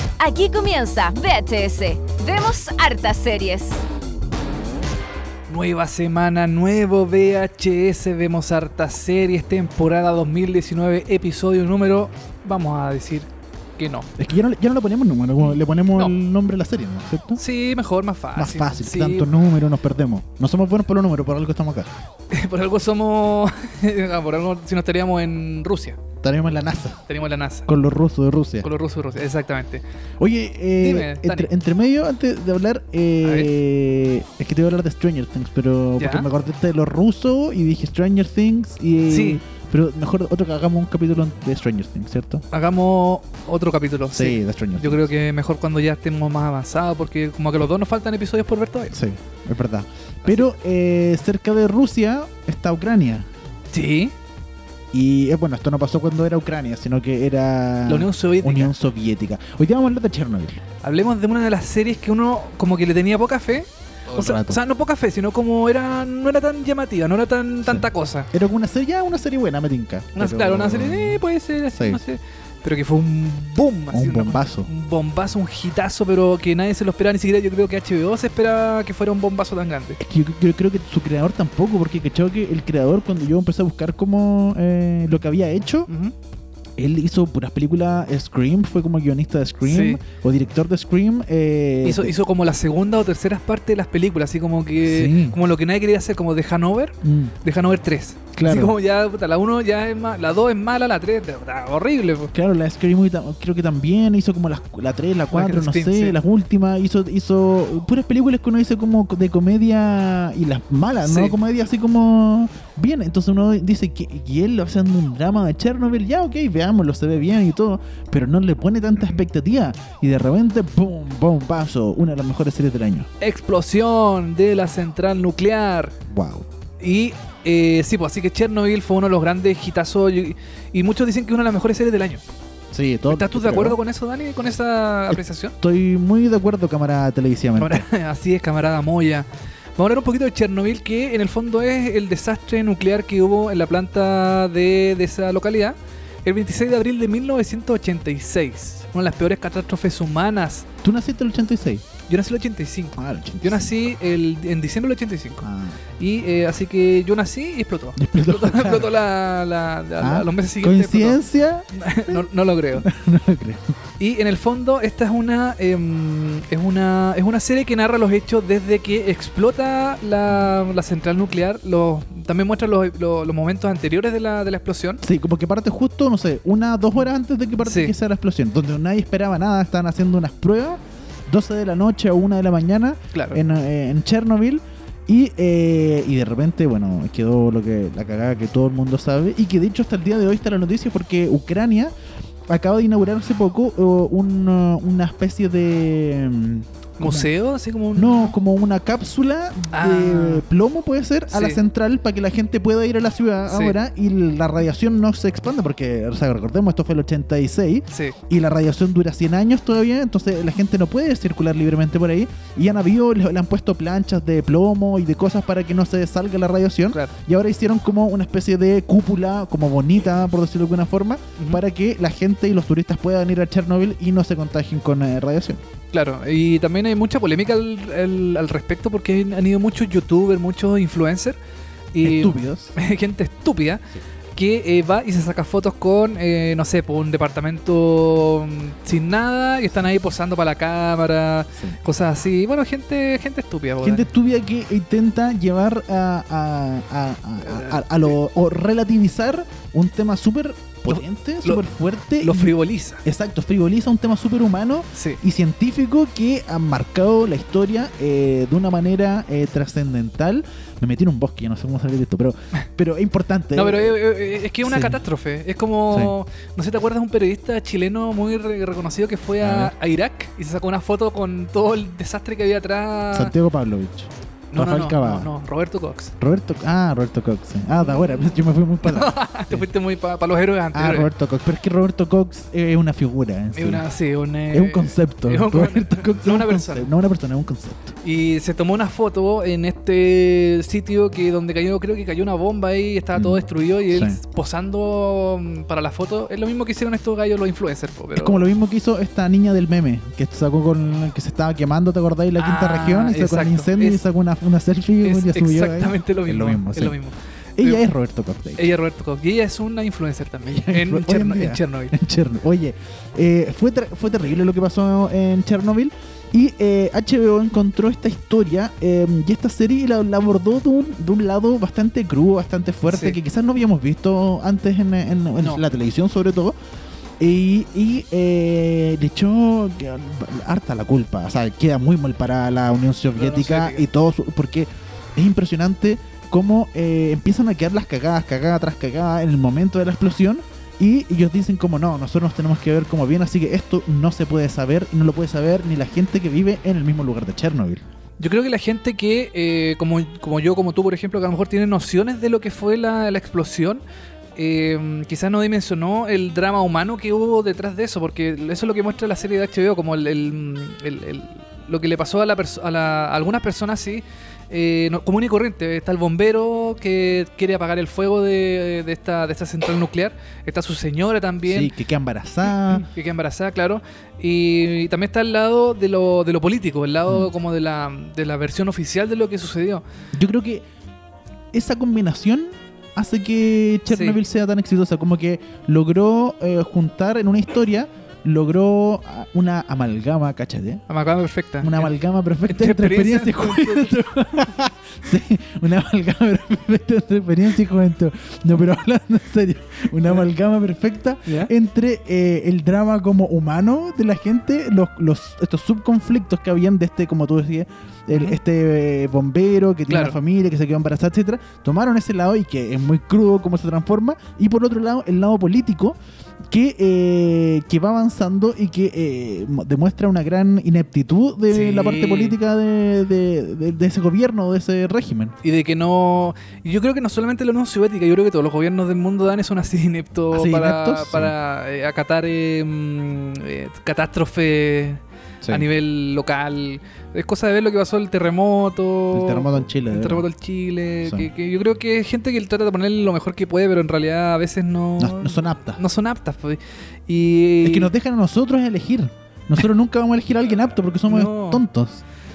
Aquí comienza VHS. Vemos hartas series. Nueva semana, nuevo VHS, vemos hartas series, temporada 2019, episodio número, vamos a decir que no. Es que ya no, le- ya no le ponemos número, como le ponemos No. el nombre a la serie, ¿no es cierto? Sí, mejor, más fácil. Más fácil, Sí, tanto número nos perdemos. No somos buenos por los números, por algo estamos acá. por algo somos, por algo si no estaríamos en Rusia, Estaremos en la NASA, tenemos la NASA, con los rusos de Rusia. con los rusos y Rusia, exactamente. Oye, eh, Dime, Dani. entre, entre medio, antes de hablar, eh, es que te iba a hablar de Stranger Things, pero Ya. porque me acordé de los rusos y dije Stranger Things y... Sí. Pero mejor otro que hagamos un capítulo de Stranger Things, ¿cierto? Hagamos otro capítulo, sí. de Stranger Yo creo que mejor cuando ya estemos más avanzados, porque como que los dos nos faltan episodios por ver todavía. Sí, es verdad. Pero eh, cerca de Rusia está Ucrania. Sí, Y eh, bueno, esto no pasó cuando era Ucrania, sino que era la Unión Soviética. Ah, Unión Soviética. Hoy día vamos a hablar de Chernobyl. Hablemos de una de las series que uno como que le tenía poca fe. O el sea, rato. o sea, no poca fe, sino como era no era tan llamativa, no era tan tanta cosa. Era como una serie, ya una serie buena, me tinca. Una- Pero- Claro, una serie, eh, puede ser así, Sí. no sé. Pero que fue un boom. así, Un una- bombazo. un bombazo, un hitazo, pero que nadie se lo esperaba, ni siquiera yo creo que HBO se esperaba que fuera un bombazo tan grande. Es que yo, yo creo que su creador tampoco, porque cachado que el creador, cuando yo empecé a buscar como eh, lo que había hecho, Ujú. él hizo puras películas Scream, fue como guionista de Scream, Sí. o director de Scream. eh, Hizo, hizo como la segunda o tercera parte de las películas, así como que Sí. como lo que nadie quería hacer, como de Hanover, Mm, de Hanover 3. Así claro. como ya, puta, la 1 ya es ma- la 2 es mala, la 3 está horrible. po. Claro, la Scream y tam- creo que también hizo como las, la 3, la 4, no Scream, sé, sí. las últimas. Hizo, hizo puras películas que uno dice como de comedia y las malas, Sí. ¿no? Comedia así como bien. Entonces uno dice que y él lo hace haciendo un drama de Chernobyl. Ya, ok, veámoslo, se ve bien y todo. Pero no le pone tanta expectativa. Y de repente, ¡pum! ¡pum! Paso. Una de las mejores series del año. explosión de la central nuclear. ¡Wow! Y eh, sí, pues así que Chernobyl fue uno de los grandes hitazos y, y muchos dicen que es una de las mejores series del año. Sí, todo. ¿Estás tú de acuerdo con eso, Dani? ¿Con esa apreciación? Estoy muy de acuerdo, cámara televisiva. Ahora, así es, camarada Moya. Vamos a hablar un poquito de Chernobyl, que en el fondo es el desastre nuclear que hubo en la planta de, de esa localidad el 26 de abril de 1986. Una de las peores catástrofes humanas. Tú naciste en el 86. Yo nací en el 85. Ah, el 85. Yo nací el- en diciembre del 85. Ah, Y eh, así que yo nací y explotó. explotó, Explotó, claro. explotó la, la- la- Ah, los meses siguientes. explotó. ¿Coincidencia? No, no lo creo. No lo creo. Y en el fondo, esta es una, em, es una es una serie que narra los hechos desde que explota la, la central nuclear. Los, también muestra los, los- los momentos anteriores de la, de la explosión. Sí, como que parte justo, no sé, una, dos horas antes de que parte Sí. que sea la explosión, donde nadie esperaba nada, estaban haciendo unas pruebas, 12 de la noche a 1 de la mañana Claro. en, eh, en Chernobyl. Y, eh, y de repente, bueno, quedó lo que la cagada que todo el mundo sabe. Y que de hecho hasta el día de hoy está la noticia porque Ucrania acaba de inaugurar hace poco eh, un, eh, una especie de... mm, Museo, así como un. No, como una cápsula Ah. de plomo puede ser a la Sí. central para que la gente pueda ir a la ciudad Sí. ahora y la radiación no se expande porque, o sea, recordemos, esto fue el 86 Sí. y la radiación dura 100 años todavía, entonces la gente no puede circular libremente por ahí y han habido, le, le han puesto planchas de plomo y de cosas para que no se salga la radiación Claro. y ahora hicieron como una especie de cúpula, como bonita, por decirlo de alguna forma, Ujú. para que la gente y los turistas puedan ir a Chernobyl y no se contagien con eh, radiación. Claro, y también hay mucha polémica al, al- al respecto porque han ido muchos youtubers, muchos influencers. Y Estúpidos. gente estúpida que eh, va y se saca fotos con, eh, no sé, por un departamento mm, sin nada y están ahí posando para la cámara, Sí. cosas así. Bueno, gente gente estúpida. po, eh. Gente Dani. estúpida que intenta llevar a, a- a- a- a- a- a lo, o relativizar un tema súper potente, súper fuerte. Lo y- frivoliza. Exacto, frivoliza un tema súper humano Sí. y científico que ha marcado la historia eh, de una manera eh, trascendental. Me metí en un bosque, ya no sé cómo salir de esto, pero, pero es importante. No, pero eh, eh, es que es una Sí. catástrofe. Es como, no sé, ¿te acuerdas de un periodista chileno muy re- reconocido que fue A a, ver. a Irak y se sacó una foto con todo el desastre que había atrás? Santiago Pavlovich. No, no, Rafael no, Cavada. no, no, Roberto Cox. Roberto, ah, Roberto Cox. sí. Ah, da, bueno, yo me fui muy para atrás. Ah, Te fuiste muy para los héroes Ah, anteriores. Roberto Cox. Pero es que Roberto Cox eh, es una figura. en sí. Es una- sí, un, eh, Es un concepto. es un- Roberto Cox es no un una persona. concepto. No una persona, es un concepto. Y se tomó una foto en este sitio que donde cayó, creo que cayó una bomba ahí, estaba Mm. todo destruido y él Sí. posando mm, para la foto. Es lo mismo que hicieron estos gallos los influencers, po, pero... Es como lo mismo que hizo esta niña del meme, que sacó con que se estaba quemando, ¿te acordáis? La quinta Ah, región, y sacó el exacto. incendio y Es- sacó una, una selfie y es la subió. ahí. exactamente lo Es mismo. lo mismo, es sí. lo mismo. Ella es Roberto Cox. de hecho. Ella es Roberto Cox. Y ella es una influencer también. Ella es en, influ- hoy en Cherno- día. en Chernobyl. En Chernobyl. Oye, eh, fue, ter- fue terrible lo que pasó en Chernobyl. Y eh, HBO encontró esta historia eh, y esta serie la, la abordó de un, de un lado bastante crudo, bastante fuerte, Sí. que quizás no habíamos visto antes en, en- en No. la televisión sobre todo. Y, y, eh, le echó que- harta la culpa. O sea, queda muy mal para la Unión Soviética Soviética. y todo. su- porque es impresionante cómo eh, empiezan a quedar las cagadas, cagada tras cagada en el momento de la explosión. Y ellos dicen como no, nosotros nos tenemos que ver como bien, así que esto no se puede saber, y no lo puede saber ni la gente que vive en el mismo lugar de Chernobyl. Yo creo que la gente que, eh, como, como yo, como tú, por ejemplo, que a lo mejor tiene nociones de lo que fue la, la explosión, eh, quizás no dimensionó el drama humano que hubo detrás de eso, porque eso es lo que muestra la serie de HBO, como el, el- el- el- lo que le pasó a, la perso- a, la- a algunas personas, sí, eh, no- común y corriente. Está el bombero que quiere apagar el fuego de, de esta, de esta central nuclear, está su señora también. Sí, que queda embarazada. Que queda embarazada, claro. Y, y también está el lado de lo, de lo político, el lado Mm. como de la, de la versión oficial de lo que sucedió. Yo creo que esa combinación hace que Chernobyl sea tan exitosa, como que logró eh, juntar en una historia, logró ah, una amalgama, cachate. Amalgama perfecta. Una Eh, amalgama perfecta Entre entre experiencia y experiencia juventud. sí, una amalgama perfecta entre experiencia y juventud. No, pero hablando en serio, una amalgama perfecta ¿ya? entre eh, el drama como humano de la gente, los, los- estos subconflictos que habían de este, como tú decías, el- Ujú. este eh, bombero que tiene Claro. una familia, que se quedó embarazada, etcétera, tomaron ese lado y que es muy crudo cómo se transforma, y por otro lado, el lado político que, eh, que va avanzando y que eh, mo- demuestra una gran ineptitud de Sí. la parte política de, de- de- de ese gobierno, de ese régimen. Y de que no. y Yo creo que no solamente la Unión Soviética, yo creo que todos los gobiernos del mundo dan son así ineptos Así para, ineptos, ¿Ah, sí. para, eh, acatar eh, mm, eh, catástrofes a nivel local. Es cosa de ver lo que pasó el terremoto. El terremoto en Chile, El de terremoto en Chile. Sí. Que, que yo creo que es gente que trata de ponerle lo mejor que puede, pero en realidad a veces no. No, no son aptas. no son aptas. pues. Y Es que nos dejan a nosotros elegir. Nosotros nunca vamos a elegir a alguien apto porque somos No. tontos.